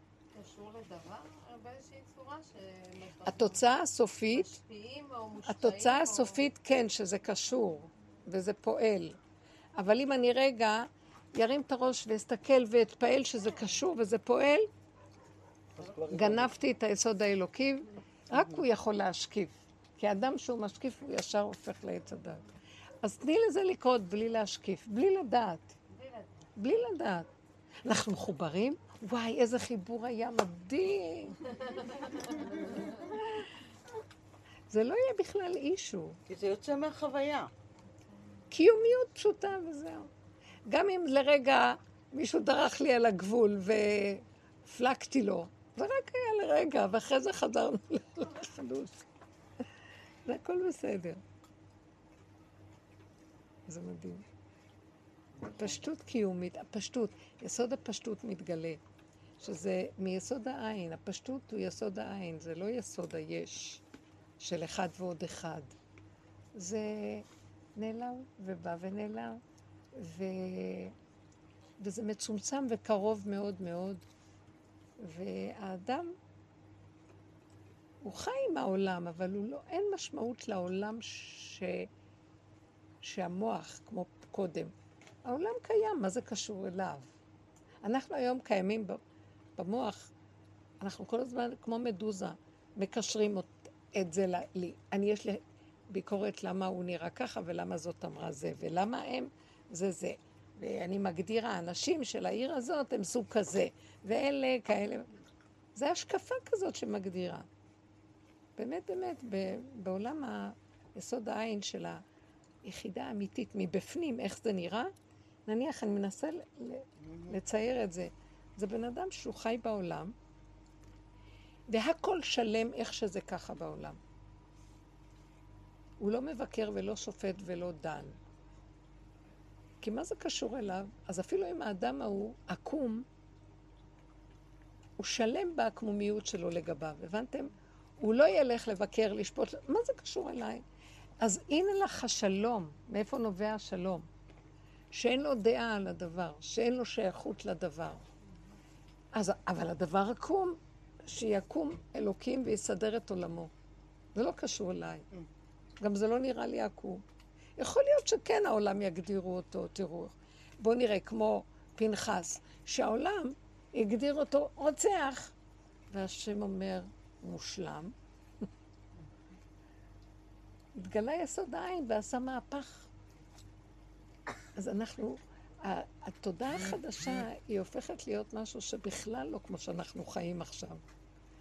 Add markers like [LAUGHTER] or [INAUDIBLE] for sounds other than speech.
קשור לדבר, אלא באיזושהי צורה ש... התוצאה הסופית. התוצאה או- הסופית כן, שזה קשור וזה פועל. אבל אם אני רגע ירים את הראש ואסתכל ואתפעל שזה קשור וזה פועל, גנבתי את היסוד האלוקי, רק הוא יכול להשקיף. כי אדם שהוא משקיף הוא ישר הופך לעץ הדת. אז תני לזה לקרות בלי להשקיף. בלי לדעת. בלי לדעת. אנחנו מחוברים? וואי, איזה חיבור היה מדהים. זה לא יהיה בכלל אישו. כי זה יוצא מהחוויה. קיומיות פשוטה וזהו. גם אם לרגע מישהו דרך לי על הגבול והפלקתי לו, זה רק היה לרגע, ואחרי זה חזרנו [LAUGHS] לחדוש. זה הכל בסדר. זה מדהים. פשטות קיומית, הפשטות, יסוד הפשטות מתגלה, שזה מיסוד העין, הפשטות הוא יסוד העין, זה לא יסוד היש של אחד ועוד אחד. זה נעלם ובא ונעלם, ו... וזה מצומצם וקרוב מאוד מאוד, והאדם, הוא חי עם העולם, אבל לא, אין משמעות לעולם ש... שהמוח, כמו קודם. העולם קיים, מה זה קשור אליו? אנחנו היום קיימים במוח, אנחנו כל הזמן, כמו מדוזה, מקשרים את זה לי. אני, יש לי ביקורת למה הוא נראה ככה ולמה זאת אמרה זה, ולמה הם זה זה. ואני מגדירה, האנשים של העיר הזאת הם סוג כזה, ואלה כאלה. זה השקפה כזאת שמגדירה. באמת, באמת, בעולם היסוד העין של היחידה האמיתית מבפנים, איך זה נראה, נניח, אני מנסה לצייר את זה. זה בן אדם שהוא חי בעולם, והכל שלם איך שזה ככה בעולם. הוא לא מבקר ולא שופט ולא דן. כי מה זה קשור אליו? אז אפילו אם האדם ההוא עקום, הוא שלם בעקמומיות שלו לגביו, הבנתם? הוא לא ילך לבקר, לשפוט, מה זה קשור אליי? אז הנה לך השלום, מאיפה נובע השלום? שאין לו דעה על הדבר, שאין לו שייכות לדבר. אז, אבל הדבר עקום, שיקום אלוקים ויסדר את עולמו. זה לא קשור אליי. גם זה לא נראה לי עקום. יכול להיות שכן העולם יגדירו אותו, תראו. בואו נראה, כמו פנחס, שהעולם הגדיר אותו רוצח, והשם אומר, מושלם. [LAUGHS] התגלה יסוד העין ועשה מהפך. אז אנחנו, התודעה החדשה היא הופכת להיות משהו שבכלל לא כמו שאנחנו חיים עכשיו.